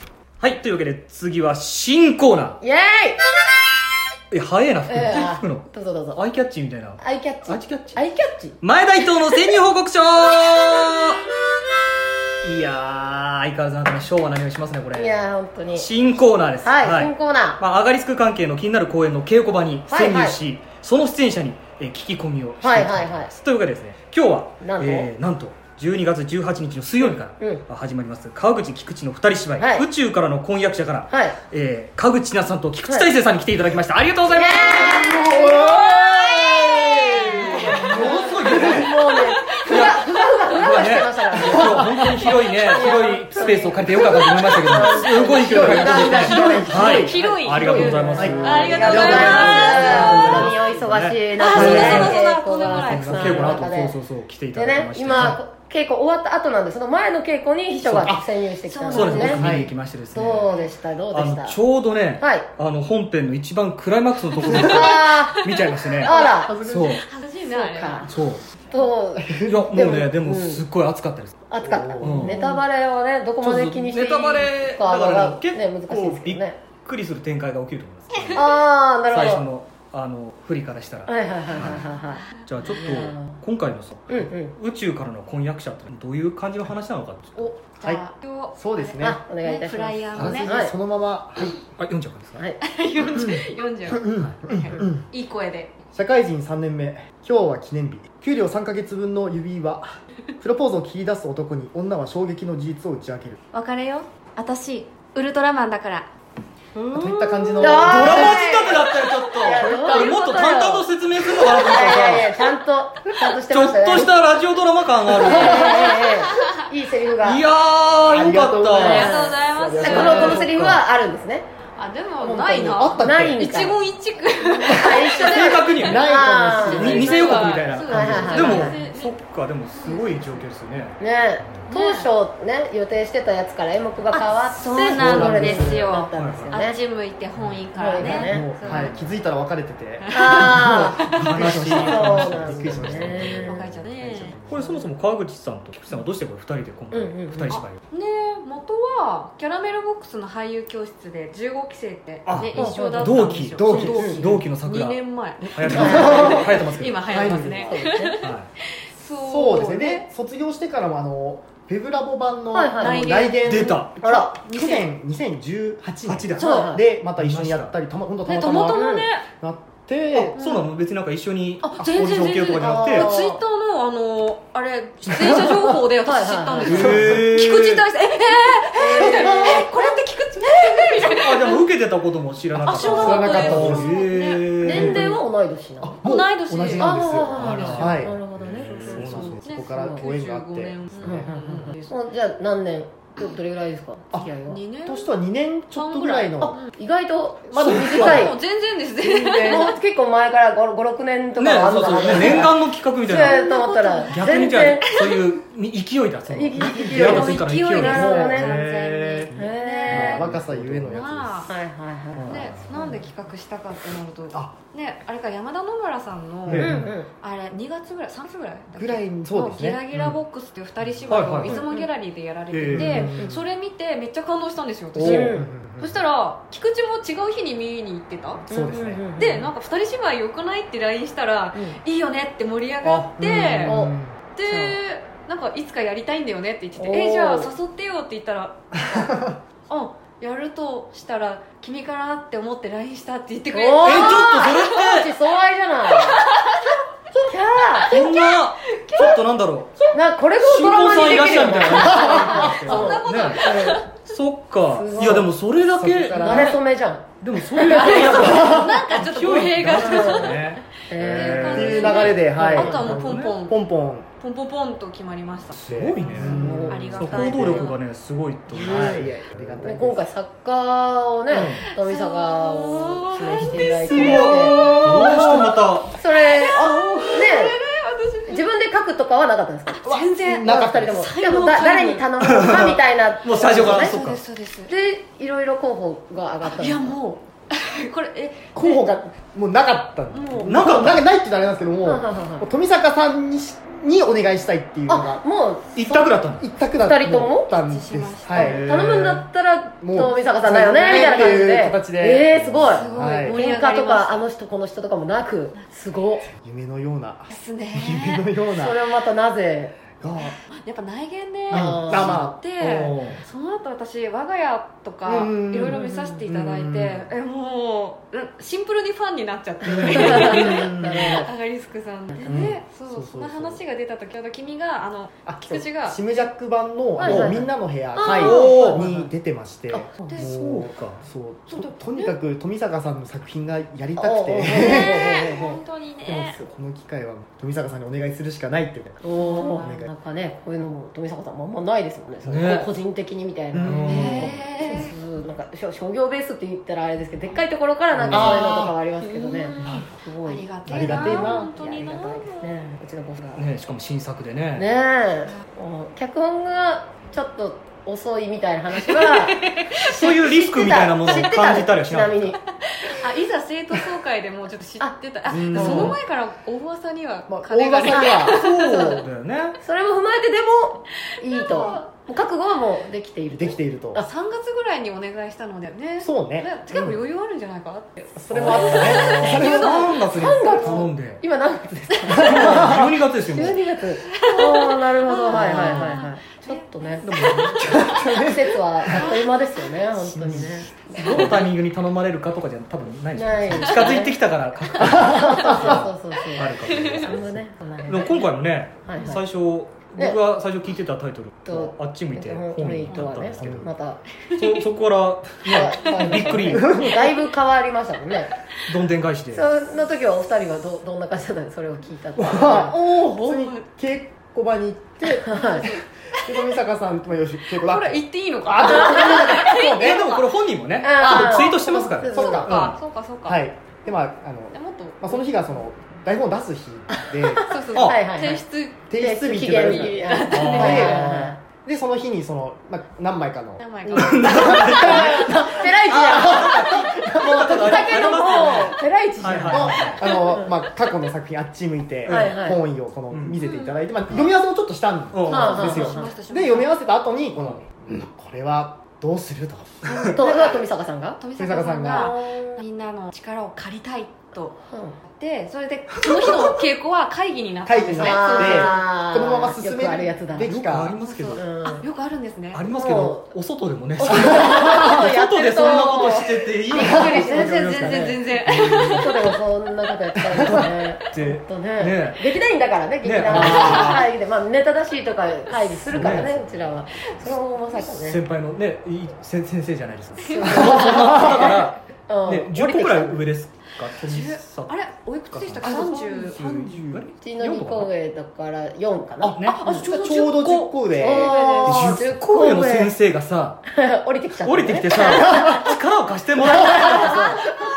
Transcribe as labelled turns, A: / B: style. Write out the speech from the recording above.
A: はいというわけで次は新コーナー
B: いイエーイ
A: え早いな服
B: ええ
A: 服の
B: どうぞどうぞ
A: アイキャッチみたいな
B: アイキャッチ
A: アイキャッチ
B: アイキャッチ
A: 前田伊藤の潜入報告書いやー相変わらずあなたのショーは何をしますねこれ
B: いやー本当に
A: 新コーナーです
B: はい新コーナ
A: まあ、アガリスク関係の気になる公演の稽古場に潜入し、その出演者に、えー聞き込みをしていきたいと思います、
B: はいはいはい
A: というわけでですね今日は
B: なんと
A: えーなんと12月18日の水曜日か
B: うん
A: ら始まります、川口菊池の二人芝居、
B: はい
A: 宇宙からの婚約者から、
B: はい
A: えー川口奈さんと菊池大成さんに来ていただきました、ありがとうございます
B: もう
A: ものすごいね
B: ねふわふわふわふわふわしてましたからね
A: 今日本当に広いね広いスペースを借りてよかったと思いましたけどすごい広い感じではい
C: 広い
A: ありがとうございます
B: はい
C: ありがとうござい
B: ます。本当にお忙しい中で、
C: あそうだそうだそうだ
A: 稽
C: す
A: 古の後
B: で
A: そうそうそう来ていた
B: で
A: だき
B: ね
A: ま、した
B: 今、稽古終わった後なんで、その前の稽古に秘書が潜入してきたん
C: あ
B: で
A: そ
B: す
A: うですね、僕見に行
B: ね。
A: きましてですね
B: どうでした、どうで
A: あ
B: し
A: の
B: た。
A: ちょうどね、
B: はい
A: あの本編の一番クライマックスのところを
B: あ
A: 見ちゃいましてね
B: ーあら、
A: そう
C: 恥ずかしい
B: そう
C: な
B: か。
A: そう
B: と、
A: いやもうねでも
B: うん
A: すっごい暑かったです
B: 暑かった。
A: うん
B: ネタバレをね、どこまで気にしていい
A: ネタバレだ
B: か
A: から
B: が、
A: ね
B: ね、
A: 結
B: 難しいで
A: 構
B: すけ
A: び
B: ど
A: っ
B: ね。
A: くりする展開が起きると思います
B: ああ、な
A: 最
B: る
A: 初
B: ほど。
A: のあの振りからしたら、
B: はいはいはいはいはいはい。
A: じゃあちょっと
B: いやー
A: 今回のさ、
B: うんうん。
A: 宇宙からの婚約者ってどういう感じの話なのかって
B: お、
C: じゃあ
D: そ うですね。
B: あ、お願いいたし
C: フ
B: ま
C: ライ
B: す。
C: ヤーを
D: 完全
C: ね
D: にそのまま、はい
A: あ読んじゃうんですか、
B: はい。
C: 40 40いい声で
D: 社会人3年目、今日は記念日。給料3ヶ月分の指輪。プロポーズを切り出す男に女は衝撃の事実を打ち明ける。
C: 別れよ私ウルトラマンだから
D: といった感じの
B: あ
A: ドラマ
B: ー
A: 仕立てだったよちょっと
B: やどう
A: 俺
B: いう
A: も
B: こ
A: っ
B: と
A: と
B: よ
A: 淡々と説明するのかなと思ったら
B: いやい
A: さ
B: やちゃんとちゃんとして
A: ちょ
B: ま
A: っ
B: したね
A: としたラジオドラマ感がある
B: ええええええいいセリフが
A: いやーよかっ
D: あ
C: あ
D: り
C: り
A: た
C: がとうございます
B: だ
D: あ
B: か
D: り
B: ら
D: が
B: この
D: とう
B: このセリフはあるんですね
C: あでもないな
D: あったっけ
B: ないん
C: 一
B: かい
C: 言一句
B: 一緒
A: 正
B: だ
A: 確にはね
D: ないかもし
B: あ
D: れな
B: ー
D: い
A: に偽予告みたいな
B: はいはいはい
A: で
B: はい
A: もそっかでもすごい状況ですよね
B: ね当初ね予定してたやつから演目が変わって
C: そうなんですよ
B: だったんですよ
C: あ
B: ね
C: っち向いて本位から
B: 本位が
C: ね
B: ね
D: もう
C: そう
D: はい気づいたら別れてて
B: ああ
D: びっくりしまし
B: そうな
D: たび
B: ん
D: っくりしま
B: だ
D: した
B: ね
C: 若いちゃんね
A: これそもそも川口さんと菊池さんはどうしてこれ2人で今回
B: うんうんうん
A: 2人芝居を
C: ね元はキャラメルボックスの俳優教室で15期生って、ね
A: あ、
C: 一緒だったん
A: 同
C: です
A: 期
C: よ
A: 同期
C: そう
A: 同期の桜
C: 2
A: 流行って
C: 年前
A: ます流行ってますけど
C: 今流行ってますね
B: そうですね
A: は
D: そうですねで卒業してからもあのウェブラボ版の
B: はいはい
D: あの
C: 来
D: 来
A: い
D: 年
A: 出た
B: あら
D: 去年2018
A: 8
D: 年
A: だ
B: そう
D: でまた一緒にやったりたま本当た
C: ね
D: ま
C: た
D: た
C: ま
D: ま
C: たまね
D: なって
A: そうなの別になんか一緒に
C: あ全然
A: こういう情
C: 全
A: 景と
C: 然
A: かじ
B: 然
A: ゃ
B: あ
A: なく
C: ツイッターのあのあれ出演者情報 で私知ったんですよ
A: はいはいはいへー
C: 菊池大輔えええええええこれって菊池ええみたいな
A: てあでも受けてたことも知らなかった
C: あ知らなかったです
A: へー
B: 年齢は同い年なの
D: もう
C: 同い年
D: 同じなんですよ
B: あー
D: はい
B: なるほどね
D: そうなんですよ
C: ね
D: そこからご縁があって
C: 95年
D: ですね
C: うんうんうん
B: もうじゃあ何年どどれぐらいですか付き合いは
C: 二年
D: 年とは2年ちょっとぐらいの
B: あ意外とまだ短い
C: もう全然です全然
B: もう結構前から56年とか
A: ね
B: はあ
A: そ
B: る
A: う
B: か
A: そ
B: な
A: うね念願の企画みたい
B: そうやと思ったら
A: な逆に
B: 全
A: じゃあ
B: 然
A: そういうに勢いだその
B: いいいい
A: 出会った時から勢い
C: 勢い
B: な
C: が
B: る
A: だ
B: ほどね
A: へ
B: へ
A: ー
D: まあ
B: え
D: 若さゆえのやつです
C: ま
B: はいはいは
C: あねなんで企画したかってなると
D: あ
C: ねあれか山田野村さん
B: い
C: の
A: ね
B: うんうん
C: あれ2月ぐらい3月ぐらいだっけ
D: ぐらいにそうです
C: ギラ
D: ね
C: ギラボックスっていう2人芝居
A: うんはい
C: を
A: はい
C: 出雲ギャラリーでやられて
A: え
C: て
D: え
C: それ見てめっちゃ感動したんですよ
D: お
C: 私
D: ー
B: うん
C: そしたら菊池も違う日に見に行ってた
D: そうですね
C: でなんか2人芝居良くないって LINE したら
B: うん
C: いいよねって盛り上がって
B: お
D: うん
C: でなんかいつかやりたいんだよねって言って
B: おー
C: て「えじゃあ誘ってよ」って言ったら「あやるとしたら君から」って思って LINE したって言ってくれて
B: おー
A: えちょっとそれって
B: 相思相愛じゃないキャ
A: こんなちょっとなんだろう
B: ーなこれが
A: 新
B: ドラ
A: 婚
B: マ
A: さ
B: に
A: んい
B: で
A: らっ
B: きる
A: しゃ
B: よ
A: るみたいな
C: そんなことない
A: そっか
B: すごい
A: いやでもそれだ
D: そ
A: け
D: っから
B: 慣れ初めじゃん
A: でもそういうや
C: なんかちょっと語弊が
A: っ
C: す
A: て
C: る
A: よね
B: え
D: っていう流れではい
C: あとはもうポンポン
D: ポンポン
C: ポンポンポンと決まりました
A: すごいね
D: うん
C: ありが
A: そ
C: た
A: う
C: い
A: 行動力がねすごいと思う
D: はいいやありがたい
B: ー
D: です
B: 今回作家をね富坂を指名していただいてまして
A: どうしてまた
B: それあね
C: 私
B: 自分で書くとかはなかったんですか
C: 全然
D: なかった
B: 二人とも
C: 才能
B: でもだ
C: 開
B: 誰
C: 花
B: に頼むのかみたいな
A: もう最初から
B: そ
A: そうっ
C: そう
A: か
C: ですそうです
B: でいろいろ候補が上がったん
C: い
B: です
C: や
B: か
C: もうこれえ
D: 候補がもうなかったんで
C: もう
D: なかなないってなれなんですけども
B: はいはいはいはい
D: もう富坂さんにしにお願いしたいっていうの
B: あ
D: が
B: もう
A: 一択だったの
D: 一択だった
B: 二人とも
D: 思ったんで
C: 一致し
D: す
C: ました
D: はい
A: へー
B: 頼むんだったら
D: もう
B: 遠見坂さんだよねみたいな感じで
D: そうですねっていう形で
B: えー、すごい
C: すごい
D: はい
C: 盛
B: 喧
C: り上が
B: 嘩と
C: りまし
B: か
C: た
B: あの人この人とかもなくすごい
D: 夢のような
C: です
D: 夢
C: ね
D: のような
B: それはまたなぜ
D: が
C: やっぱ内見で
D: ま
B: あー
D: あまあ
C: で
D: うん
C: その後私我が家とか
D: うん
C: いろいろ見させていただい
D: うん
C: てえもううんシンプルにファンになっちゃって アガリスクさんでね
D: ん
C: そ
D: そ
C: う
D: うそう
C: そ
D: そう
C: の話が出た時ちょうど君があの
D: あ
C: 菊池が
D: シムジャック版の
B: はいはいはい
D: もうみんなの部屋
C: あ
D: はいに出てまして
B: あ
C: で
D: も
A: そうか
D: そう
C: そう
D: と
C: だ
D: とにかく富坂さんの作品がやりた
B: おうお
D: く
B: うおう
D: て
C: ね 本当にね
D: この機会は富坂さんにお願いするしかないっていう
B: おおーなんかねこういうのも富坂さんもあんまないですもんねその
A: ね
B: 個人的にみたいな、
D: うん
C: へー
B: そうなんか商商業ベースって言ったらあれですけどでっかいところからなんかそういうのとかはありますけどねすご
C: あ
B: い
C: りがて
D: あ
C: え
D: り
C: な
D: がてえな
C: 本当にな
B: ありがたいですねうちのボスがね
A: ねしかも新作でね
B: えもう脚本がちょっと遅いみたいな話は
A: そういうリスクみたいなものを
B: 知って
A: 感じたりはし
B: ち
A: なか
B: な
A: った
B: みに
C: あいざ生徒総会でもうちょっと知って たあそ
D: うん
C: の前から大噂には
D: まあ大
C: 金が
D: 噂
C: ね
D: には
A: そうだよね
B: それも踏まえてでもいいともう覚悟はもうできていると
D: できていると
B: あ
C: 3月ぐらいにお願いしたのでね
D: そうね
C: ね結構余裕あるんじゃないかって
D: それもあったね
A: それを3月に頼んで
B: 今何月ですか
A: 12月ですよもう
B: 12月ああなるほどはいはいはいはいちょっとねでも季節はあっという間ですよ ね本当にね
A: どのタイミングに頼まれるかとかじゃ多分ないでしょ
B: ない
A: 近づいてきたから確
B: そうそうそうそうそう
A: あるかもしれない
B: そんなねそんなね
A: でも今回もね、
B: はいはい
A: 最初
B: ね
A: 僕が最初聞いてたタイトル
B: と
A: あっち向いて
B: 本
A: 本
B: 類
A: に
B: と
A: だっ
B: は
A: たんで
B: ね
A: すけど、
B: また
A: そそこから びっくり
B: だいぶ変わりましたもんね
A: どんでん返しで
B: その時はお二人はどどんな感じだったんですそれを聞いたって
D: は
C: おお
D: 普通に稽古場に行ってで富坂さんともよし稽古場
C: これ言っていいのか
D: あそう
A: えで
D: ね
A: もこれ本人もね
B: あー
A: ツイートしてますから
D: そう
B: か
D: か
C: あそうかそうか、
D: はいでまああの、
C: でもっと
D: まあ、その日がその台本を出す日で
C: そうそう
A: あ
B: はいはいはい
C: 提出
D: 提出日
B: 期
D: って
B: 限に
D: いうのがあるんですよ
B: あー
A: あー
B: はいは
D: でその日にその、まあ、何枚かの
C: 名前が
B: いペライチじゃんだけどもうペライチじゃ
A: はい
B: ん
A: は
D: あの、まあ、過去の作品あっち向いて、
B: はいはい
D: 本意をこの見せていただいて、まあ、読み合わせもちょっとしたんで
A: うん
B: はい
D: すよ、
B: はい
C: はい
D: で読み合わせた後にこの、うんこれはどうすると
B: とは富坂さんが
C: 富坂さん
D: あ
C: がみんなの力を借りたいとでそれでその日の稽古は会議になったんですね
D: 会議になっ
C: そ
B: あー
C: うそう
D: このまま進
B: よ
D: め
B: くあるやつだ
D: るべき
A: いよくあ
D: か
A: りますけど
B: うん
C: あよくあるんですね
A: ありますけどお外でもねお
B: やって
A: 外で
B: ると
A: そんなことしてていいの
C: びっくりした全然全然全然
B: 外でもそんなことやってたんですね
A: って
B: と
A: ね
B: ね劇団員だからね劇団
A: ねあー
B: 会議で、まあ、ネタ出しとか会議するからね
A: ね
B: うちらはそれもまさかね
A: 先輩のねいい先先生じゃないですか
B: そう
A: だから
B: うん
A: ね10個くらい上ですか富
C: 10
A: 里
C: あれおいくつでしたか
D: あ
C: 30
D: 30
B: うちの2個上だから4かな
A: あね
C: あちょうど
D: ちょうど10
C: 10
D: 個で
B: おー
A: 10個上の先生がさ
B: 降りてきちゃった、
A: 降りてきてさ力を貸してもらえないからさ